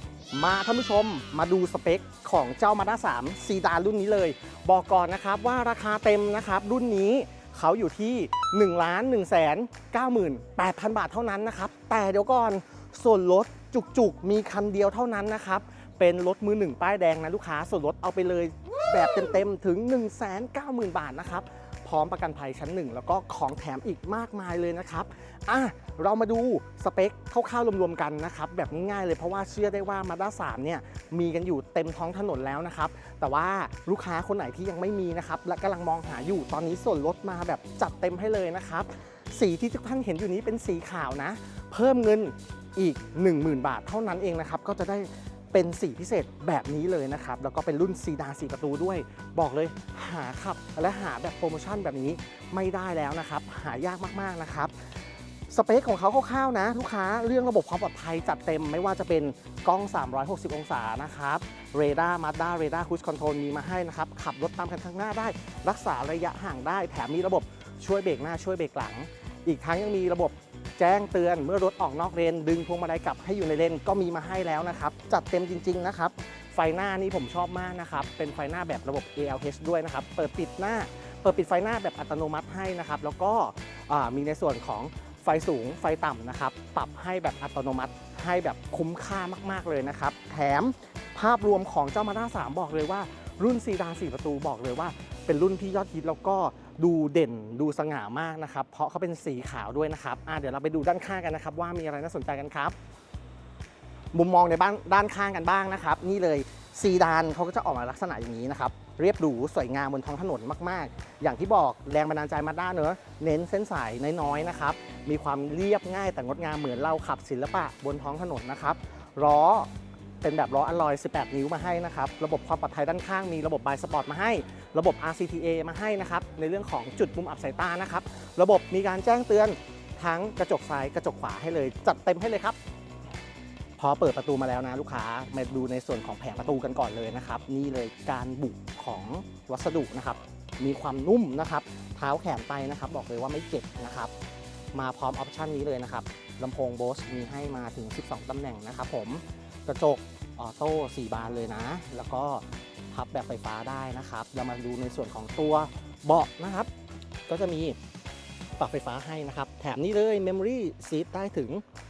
มาท่านผู้ชมมาดูสเปคของเจ้า Mazda 3ซีดานรุ่นนี้เลย บอกก่อนนะครับว่าราคาเต็มนะครับรุ่นนี้เขาอยู่ที่ 1 1 9 8 0 0 0 บาทเท่านั้นนะครับแต่เดี๋ยวก่อนส่วนลดจุกๆ มีคันเดียวเท่านั้นนะครับเป็นรถมือหนึ่งป้ายแดงนะลูกค้าส่วนลดเอาไปเลยแบบเต็มๆถึง 190,000 บาทนะครับ พร้อมประกันภัยชั้นหนึ่งแล้วก็ของแถมอีกมากมายเลยนะครับอะเรามาดูสเปคคร่าวๆรวมๆกันนะครับแบบง่ายๆเลยเพราะว่าเชื่อได้ว่า Mazda 3เนี่ยมีกันอยู่เต็มท้องถนนแล้วนะครับแต่ว่าลูกค้าคนไหนที่ยังไม่มีนะครับและกำลังมองหาอยู่ตอนนี้ส่วนลดมาแบบจัดเต็มให้เลยนะครับสีที่ทุกท่านเห็นอยู่นี้เป็นสีขาวนะ เพิ่มเงินอีก 10,000 บาทเท่านั้นเองนะครับก็จะได้ เป็นสีพิเศษแบบนี้เลยนะครับ แล้วก็เป็นรุ่นซีดานสีประตูด้วย บอกเลยหาขับและหาแบบโปรโมชั่นแบบนี้ไม่ได้แล้วนะครับ หายากมากๆนะครับสเปคของเขาคร่าวๆนะ ลูกค้าเรื่องระบบความปลอดภัยจัดเต็มไม่ว่าจะเป็นกล้อง 360 องศานะครับเรดาร์มาด้าเรดาร์คู e คอนโทรลมีมาให้นะครับ ขับรถตามกันข้างหน้าได้ รักษาระยะห่างได้ แถมมีระบบช่วยเบรกหน้าช่วยเบรกหลัง อีกทั้งยังมีระบบ แจ้งเตือนเมื่อรถออกนอกเลน ดึงพวงมาลัยกลับให้อยู่ในเลนก็มีมาให้แล้วนะครับ จัดเต็มจริง ๆ นะครับ ไฟหน้านี่ผมชอบมากนะครับ เป็นไฟหน้าแบบระบบ ALH ด้วยนะครับ เปิดปิดหน้า เปิดปิดไฟหน้าแบบอัตโนมัติให้นะครับ แล้วก็มีในส่วนของไฟสูงไฟต่ำนะครับ ปรับให้แบบอัตโนมัติให้แบบคุ้มค่ามาก ๆ เลยนะครับ แถมภาพรวมของเจ้ามาด้า3บอกเลยว่ารุ่นซีดาน4ประตูบอกเลยว่า เป็นรุ่นที่ยอดฮิตแล้วก็ ดูเด่นดูสง่ามากนะครับ เพราะเขาเป็นสีขาวด้วยนะครับเดี๋ยวเราไปดูด้านข้างกันนะครับ ว่ามีอะไรน่าสนใจกันครับ มุมมองในบ้านด้านข้างกันบ้างนะครับ นี่เลยซีดานเขาก็จะออกมาลักษณะอย่างนี้นะครับ เรียบหรูสวยงามบนท้องถนนมาก ๆ อย่างที่บอกแรงบันดาลใจมาด้าเนอะเน้นเส้นสายน้อยๆนะครับ มีความเรียบง่ายแต่งดงามเหมือนเราขับศิลปะบนท้องถนนนะครับล้อ เป็นแบบล้ออลลอย 18 นิ้วมาให้นะครับ ระบบความปลอดภัยด้านข้างมีระบบไบสปอร์ตมาให้ ระบบ RCTA มาให้นะครับ ในเรื่องของจุดมุมอับสายตานะครับ ระบบมีการแจ้งเตือนทั้งกระจกซ้ายกระจกขวาให้เลย จัดเต็มให้เลยครับ พอเปิดประตูมาแล้วนะลูกค้า มาดูในส่วนของแผงประตูกันก่อนเลยนะครับ นี่เลยการบุของวัสดุนะครับ มีความนุ่มนะครับ เท้าแขนไปนะครับ บอกเลยว่าไม่เจ็บนะครับ มาพร้อมออปชันนี้เลยนะครับลำโพงโบสมีให้มาถึง 12 ตำแหน่งนะครับผม กระจกออโต้4บานเลยนะ แล้วก็พับแบบไฟฟ้าได้นะครับ เรามาดูในส่วนของตัวเบาะนะครับ ก็จะมีปรับไฟฟ้าให้นะครับ แถมนี้เลย Memory Seat ได้ถึง